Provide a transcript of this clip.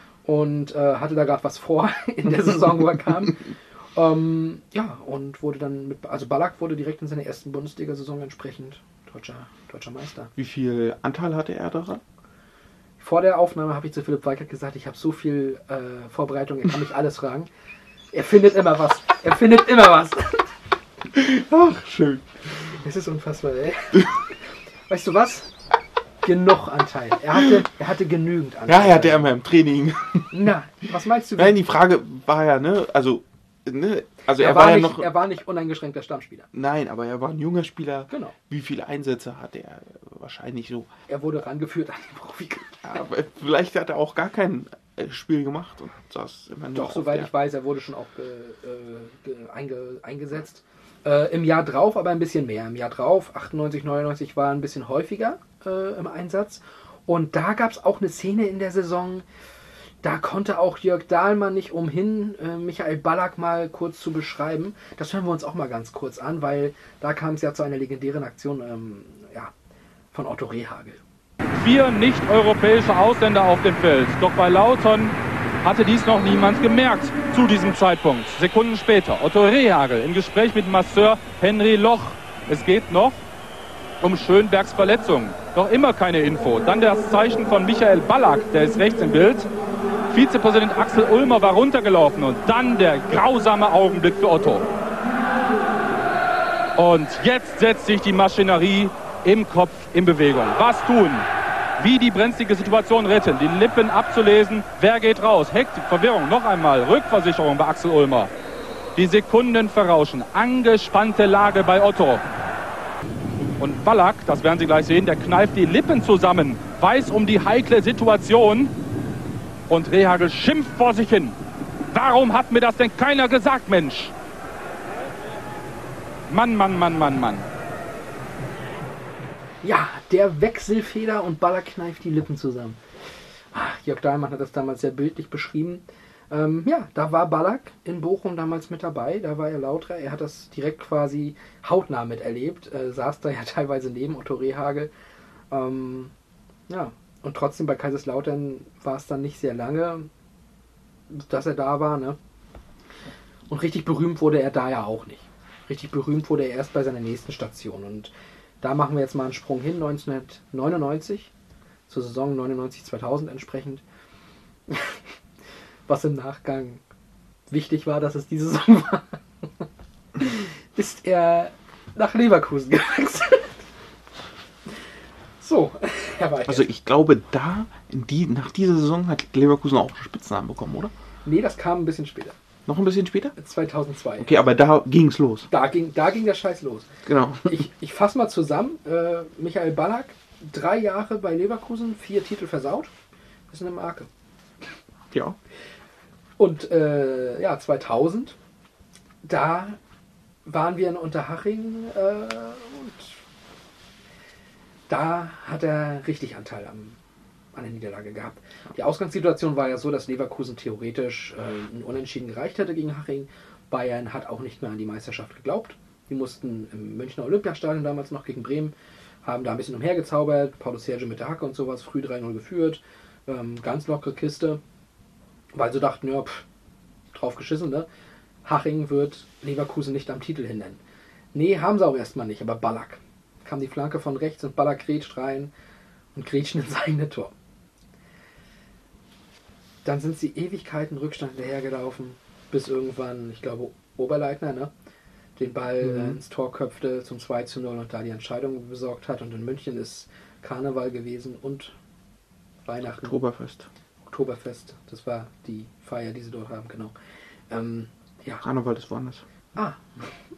und äh, hatte da gerade was vor in der Saison, wo er kam. Ähm, ja, und wurde dann mit, also Ballack wurde direkt in seiner ersten Bundesliga-Saison entsprechend deutscher, deutscher Meister. Wie viel Anteil hatte er daran? Vor der Aufnahme habe ich zu Philipp Weigert gesagt, ich habe so viel äh, Vorbereitung, er kann mich alles fragen. Er findet immer was. Er findet immer was. Ach, schön. Es ist unfassbar, ey. Weißt du was? Genug Anteil. Er hatte, er hatte genügend Anteil. Ja, er hatte immer im Training. Na, was meinst du? Nein, die Frage war ja, ne, also, ne, also er, er, war, war ja nicht, noch. er war nicht uneingeschränkter Stammspieler. Nein, aber er war ein junger Spieler. Genau. Wie viele Einsätze hatte er? Wahrscheinlich so. Er wurde rangeführt an den Profi. Aber vielleicht hat er auch gar keinen Spiel gemacht und saß immer nur Doch, soweit der- ich weiß, er wurde schon auch äh, ge, einge, eingesetzt. Äh, Im Jahr drauf aber ein bisschen mehr. Im Jahr drauf, 98, 99, war er ein bisschen häufiger äh, im Einsatz. Und da gab es auch eine Szene in der Saison, da konnte auch Jörg Dahlmann nicht umhin, äh, Michael Ballack mal kurz zu beschreiben. Das hören wir uns auch mal ganz kurz an, weil da kam es ja zu einer legendären Aktion ähm, ja, von Otto Rehagel. vier nicht-europäische Ausländer auf dem Feld. Doch bei Lautern hatte dies noch niemand gemerkt zu diesem Zeitpunkt. Sekunden später, Otto Rehagel im Gespräch mit Masseur Henry Loch. Es geht noch um Schönbergs Verletzung. Noch immer keine Info. Dann das Zeichen von Michael Ballack, der ist rechts im Bild. Vizepräsident Axel Ulmer war runtergelaufen und dann der grausame Augenblick für Otto. Und jetzt setzt sich die Maschinerie im Kopf in Bewegung. Was tun? Wie die brenzlige Situation retten? Die Lippen abzulesen. Wer geht raus? Hektik, Verwirrung. Noch einmal. Rückversicherung bei Axel Ulmer. Die Sekunden verrauschen. Angespannte Lage bei Otto. Und Ballack, das werden Sie gleich sehen, der kneift die Lippen zusammen. Weiß um die heikle Situation. Und Rehagel schimpft vor sich hin. Warum hat mir das denn keiner gesagt, Mensch? Mann, Mann, Mann, Mann, Mann. Ja, der Wechselfeder und Baller kneift die Lippen zusammen. Ach, Jörg Dahlmann hat das damals sehr bildlich beschrieben. Ähm, ja, da war Ballack in Bochum damals mit dabei, da war er lauter. Er hat das direkt quasi hautnah miterlebt, äh, saß da ja teilweise neben Otto Rehagel. Ähm, ja, und trotzdem bei Kaiserslautern war es dann nicht sehr lange, dass er da war. Ne? Und richtig berühmt wurde er da ja auch nicht. Richtig berühmt wurde er erst bei seiner nächsten Station. Und da machen wir jetzt mal einen Sprung hin, 1999, zur Saison 99-2000 entsprechend. Was im Nachgang wichtig war, dass es diese Saison war, ist er nach Leverkusen gewechselt. So. Also ich glaube, da, die, nach dieser Saison hat Leverkusen auch einen Spitznamen bekommen, oder? nee, das kam ein bisschen später. Noch ein bisschen später? 2002. Okay, aber da ging's los. Da ging, da ging der Scheiß los. Genau. Ich, ich fasse mal zusammen. Äh, Michael Ballack, drei Jahre bei Leverkusen, vier Titel versaut. Das ist eine Marke. Ja. Und äh, ja, 2000, da waren wir in Unterhaching äh, und da hat er richtig Anteil am, an der Niederlage gehabt. Die Ausgangssituation war ja so, dass Leverkusen theoretisch äh, ein Unentschieden gereicht hätte gegen Haching. Bayern hat auch nicht mehr an die Meisterschaft geglaubt. Die mussten im Münchner Olympiastadion damals noch gegen Bremen, haben da ein bisschen umhergezaubert. Paulo Sergio mit der Hacke und sowas, früh 3-0 geführt. Ähm, ganz lockere Kiste. Weil sie dachten, ja, pff, drauf geschissen, ne? Haching wird Leverkusen nicht am Titel hindern. Nee, haben sie auch erstmal nicht, aber Ballack. Kam die Flanke von rechts und Ballack grätscht rein und grätscht ins eigene Tor. Dann sind sie Ewigkeiten Rückstand hinterhergelaufen, bis irgendwann, ich glaube, Oberleitner, ne? Den Ball Mhm. äh, ins Tor köpfte zum 2 zu 0 und da die Entscheidung besorgt hat. Und in München ist Karneval gewesen und Weihnachten. Oktoberfest. Oktoberfest. Das war die Feier, die sie dort haben, genau. Ähm, ja. Karneval ist woanders. Ah.